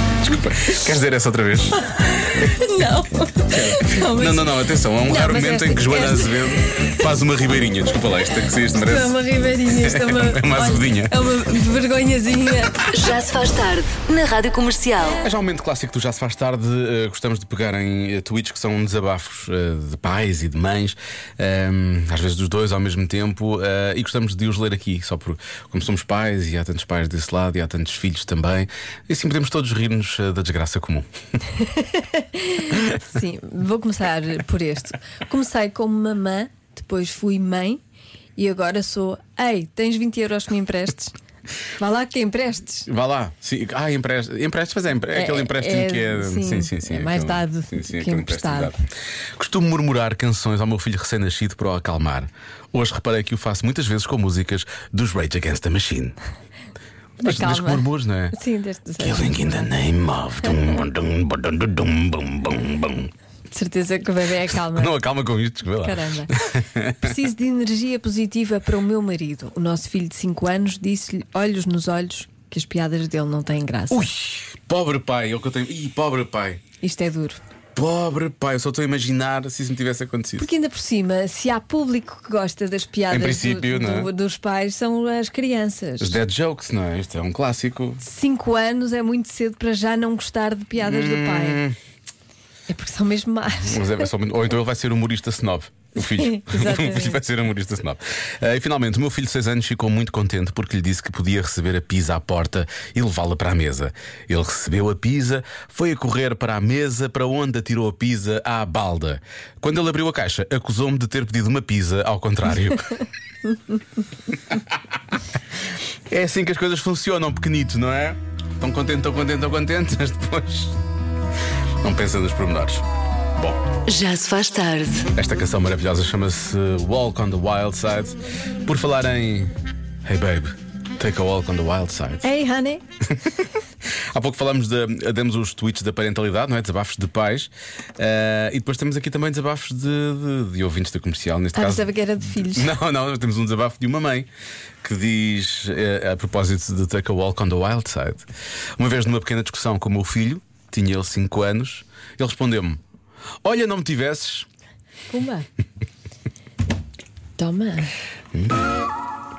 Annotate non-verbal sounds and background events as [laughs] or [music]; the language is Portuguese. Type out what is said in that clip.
Desculpa. Queres dizer essa outra vez? Não. Não, mas Não, não, não, atenção. Há um raro mas momento esta- em que Joana esta- Azevedo faz uma ribeirinha. Desculpa lá, isto é que se isto isto é merece. uma ribeirinha, isto é uma. [laughs] É uma olha, azedinha. É uma vergonhazinha. Já se faz tarde na Rádio Comercial. É já um momento clássico do Já Se Faz Tarde. eh, gostamos de pegar em eh, tweets que são desabafos eh, de pais e de mães, ehm, às vezes dos dois ao mesmo tempo, eh, e gostamos de os ler aqui, só por como somos pais e há tantos pais desse lado e há tantos filhos também, e assim podemos todos rir-nos eh, da desgraça comum. Sim, vou começar por este. Comecei como mamã, depois fui mãe e agora sou. Ei, tens 20 euros que me emprestes? Vá lá que emprestes. Vá lá. Sim. Ah, empréstimos. Empréstimos, mas é, empre- é aquele É, empréstimo é, que é. sim, é mais dado que aquele emprestado. empréstimo dado. Costumo murmurar canções ao meu filho recém-nascido para o acalmar. Hoje reparei que o faço muitas vezes com músicas dos Rage Against the [laughs] Machine. Mas Acalma. desde que murmures, não é? Sim, desde Killing in the name of. Dum, bum, dum, bum, dum, dum, bum, bum, bum. De certeza que o bebê é calma. Não acalma com isto, desculpa lá. Caramba. Preciso de energia positiva para o meu marido. O nosso filho de 5 anos disse-lhe, olhos nos olhos, que as piadas dele não têm graça. Ui, pobre pai, é o que eu tenho. Ih, pobre pai. Isto é duro. Pobre pai, eu só estou a imaginar se isso me tivesse acontecido. Porque ainda por cima, se há público que gosta das piadas Em princípio, do- não é? do- dos pais, são as crianças. Os dead jokes, não é? Isto é um clássico. 5 anos é muito cedo para já não gostar de piadas do Hum. pai. É porque são mesmo más. Mas é só muito- Ou então ele vai ser humorista snob. [laughs] O filho. Sim, exatamente. o filho vai ser humorista snob. Ah, e finalmente, o meu filho de 6 anos ficou muito contente porque lhe disse que podia receber a pizza à porta e levá-la para a mesa. Ele recebeu a pizza, foi a correr para a mesa, para onde atirou a pizza à balda. Quando ele abriu a caixa, acusou-me de ter pedido uma pizza ao contrário. [laughs] é assim que as coisas funcionam, pequenito, não é? Tão contente, tão contente, tão contente, mas depois. Não pensa nos pormenores. Bom. Já se faz tarde. Esta canção maravilhosa chama-se Walk on the Wild Side. Por falar em Hey Babe, take a walk on the wild side. Hey, honey. Ah, Há pouco falámos de. demos os tweets da parentalidade, não é? Desabafos de pais. Eh, e depois temos aqui também desabafos de, de- de ouvintes da comercial, neste Ah, caso. pensava que era de filhos. Não, não, temos um desabafo de uma mãe que diz, eh, a propósito de Take a Walk on the Wild Side, uma vez numa pequena discussão com o meu filho, tinha ele 5 anos, ele respondeu-me: Olha, não me tivesses. Puma. Toma.